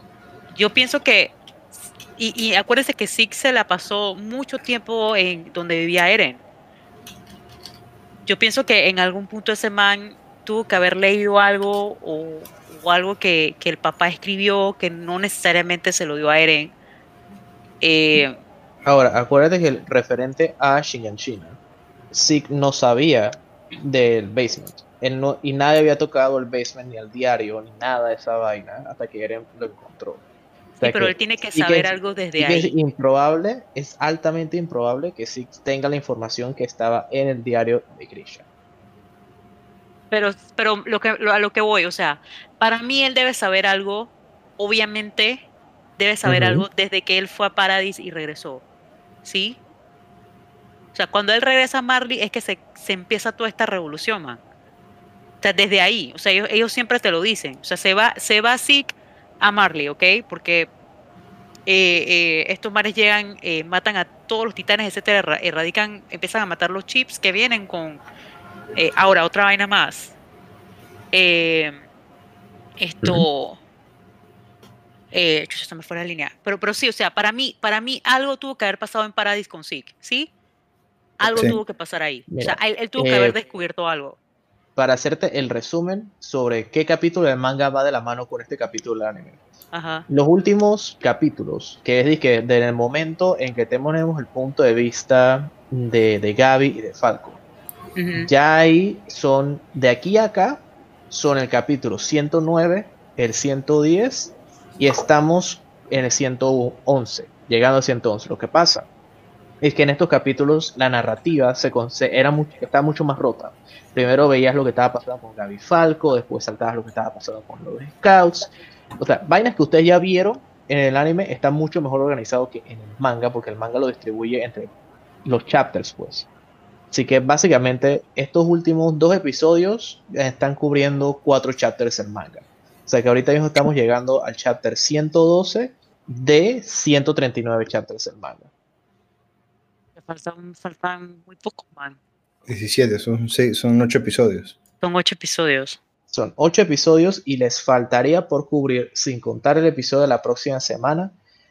Yo pienso que, y, y que Zeke se la pasó mucho tiempo en donde vivía Eren. Yo pienso que en algún punto ese man tuvo que haber leído algo o, algo que, el papá escribió que no necesariamente se lo dio a Eren. Eh, Ahora, acuérdate que el referente a Shinganshina Zeke no sabía del basement. Él no, y nadie había tocado el basement ni el diario ni nada de esa vaina hasta que Eren lo encontró. Sí, pero él tiene que saber algo desde ahí. Es improbable, es altamente improbable que Zeke tenga la información que estaba en el diario de Grisha. Pero, pero lo que, a lo que voy, o sea, para mí él debe saber algo, obviamente debe saber algo desde que él fue a Paradis y regresó. ¿Sí? O sea, cuando él regresa a Marley es que se, empieza toda esta revolución, man. O sea, desde ahí, o sea, ellos, siempre te lo dicen. O sea, se va, se va Zeke a Marley, ¿ok? Porque eh, eh, estos mares llegan, eh, matan a todos los titanes, etcétera, erradican, empiezan a matar los chips que vienen con. ahora, otra vaina más. esto. Eh, se me fue la línea. Pero, pero sí, o sea, para mí, para mí algo tuvo que haber pasado en Paradis con Zeke, ¿sí? Algo tuvo que pasar ahí. o sea, él, tuvo que haber descubierto algo. Para hacerte el resumen sobre qué capítulo del manga va de la mano con este capítulo del anime. Ajá. Los últimos capítulos, que es que desde el momento en que tenemos el punto de vista de, de Gaby y de Falco, ya ahí son, de aquí a acá, son el capítulo 109, el 110 y estamos en el 111, llegando al 111. Lo que pasa es que en estos capítulos la narrativa se era mucho, está mucho más rota. Primero veías lo que estaba pasando con Gaby Falco, después saltabas lo que estaba pasando con los Scouts. O sea, vainas que ustedes ya vieron en el anime está mucho mejor organizado que en el manga, porque el manga lo distribuye entre los chapters, pues. Así que básicamente estos últimos dos episodios están cubriendo cuatro chapters en manga. O sea que ahorita mismo estamos llegando al chapter 112 de 139 chapters en manga faltan, faltan muy pocos, man. 17, son, son 8 episodios. Son 8 episodios. Son 8 episodios y les faltaría por cubrir, sin contar el episodio de la próxima semana,